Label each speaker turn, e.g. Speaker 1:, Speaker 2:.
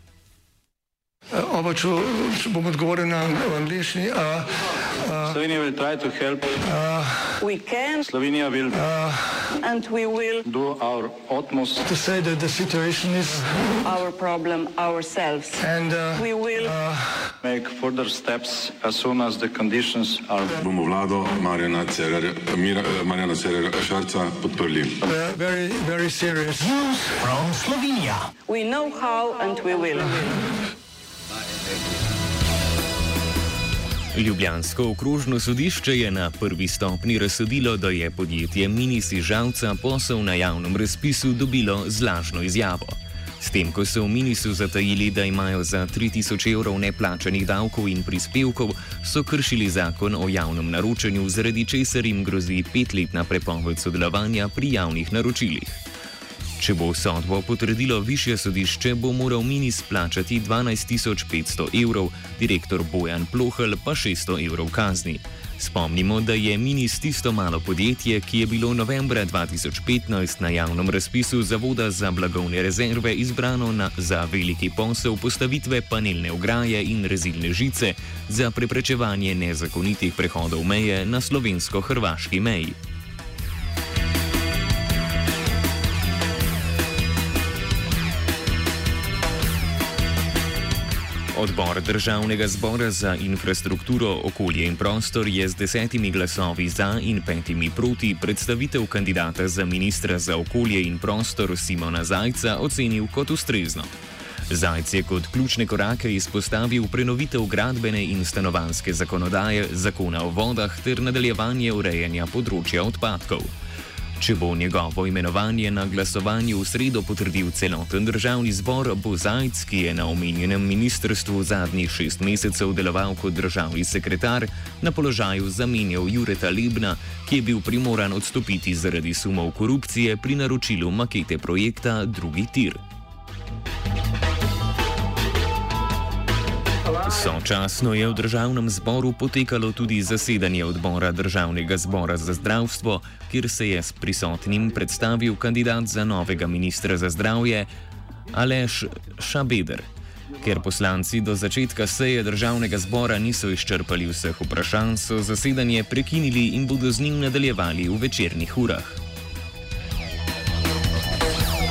Speaker 1: Oba, če, če bom odgovoril na angliški.
Speaker 2: Slovenija will try to help.
Speaker 3: We can
Speaker 2: Slovenija will
Speaker 3: and we will
Speaker 2: do our utmost
Speaker 1: To say that the situation is
Speaker 3: our problem ourselves.
Speaker 1: and uh,
Speaker 3: We will
Speaker 2: make further steps as soon as the conditions are
Speaker 4: bomo vlado Marjana Cererja, Mira, Marjana Cererja Šarca podprli.
Speaker 1: uh, very, very serious.
Speaker 3: we know how and we will.
Speaker 5: Ljubljansko okrožno sodišče je na prvi stopni razsodilo, da je podjetje Minisi Žalca posel na javnem razpisu dobilo z lažno izjavo. S tem, ko so v Minisu zatajili, da imajo za 3000 evrov neplačanih davkov in prispevkov, so kršili zakon o javnem naročanju, zaradi česar jim grozi petletna prepoved sodelovanja pri javnih naročilih. Če bo sodbo potrdilo više sodišče, bo moral Minis plačati 12.500 evrov, direktor Bojan Plohl pa 600 evrov kazni. Spomnimo, da je Minis tisto malo podjetje, ki je bilo novembra 2015 na javnem razpisu Zavoda za blagovne rezerve izbrano na, za veliki posel postavitve panelne ograje in rezilne žice za preprečevanje nezakonitih prehodov meje na slovensko-hrvaški meji. Odbor Državnega zbora za infrastrukturo, okolje in prostor je z desetimi glasovi za in petimi proti predstavitev kandidata za ministra za okolje in prostor Simona Zajca ocenil kot ustrezno. Zajc je kot ključne korake izpostavil prenovitev gradbene in stanovanske zakonodaje, zakona o vodah ter nadaljevanje urejanja področja odpadkov. Če bo njegovo imenovanje na glasovanju v sredo potrdil celoten državni zbor, bo Zajc, ki je na omenjenem ministrstvu zadnjih šest mesecev deloval kot državni sekretar, na položaju zamenjal Jureta Lebna, ki je bil primoran odstopiti zaradi sumov korupcije pri naročilu makete projekta Drugi tir. Sočasno je v državnem zboru potekalo tudi zasedanje odbora državnega zbora za zdravstvo, kjer se je s prisotnim predstavil kandidat za novega ministra za zdravje Aleš Šabeder. Ker poslanci do začetka seje državnega zbora niso izčrpali vseh vprašanj, so zasedanje prekinili in bodo z njim nadaljevali v večernih urah.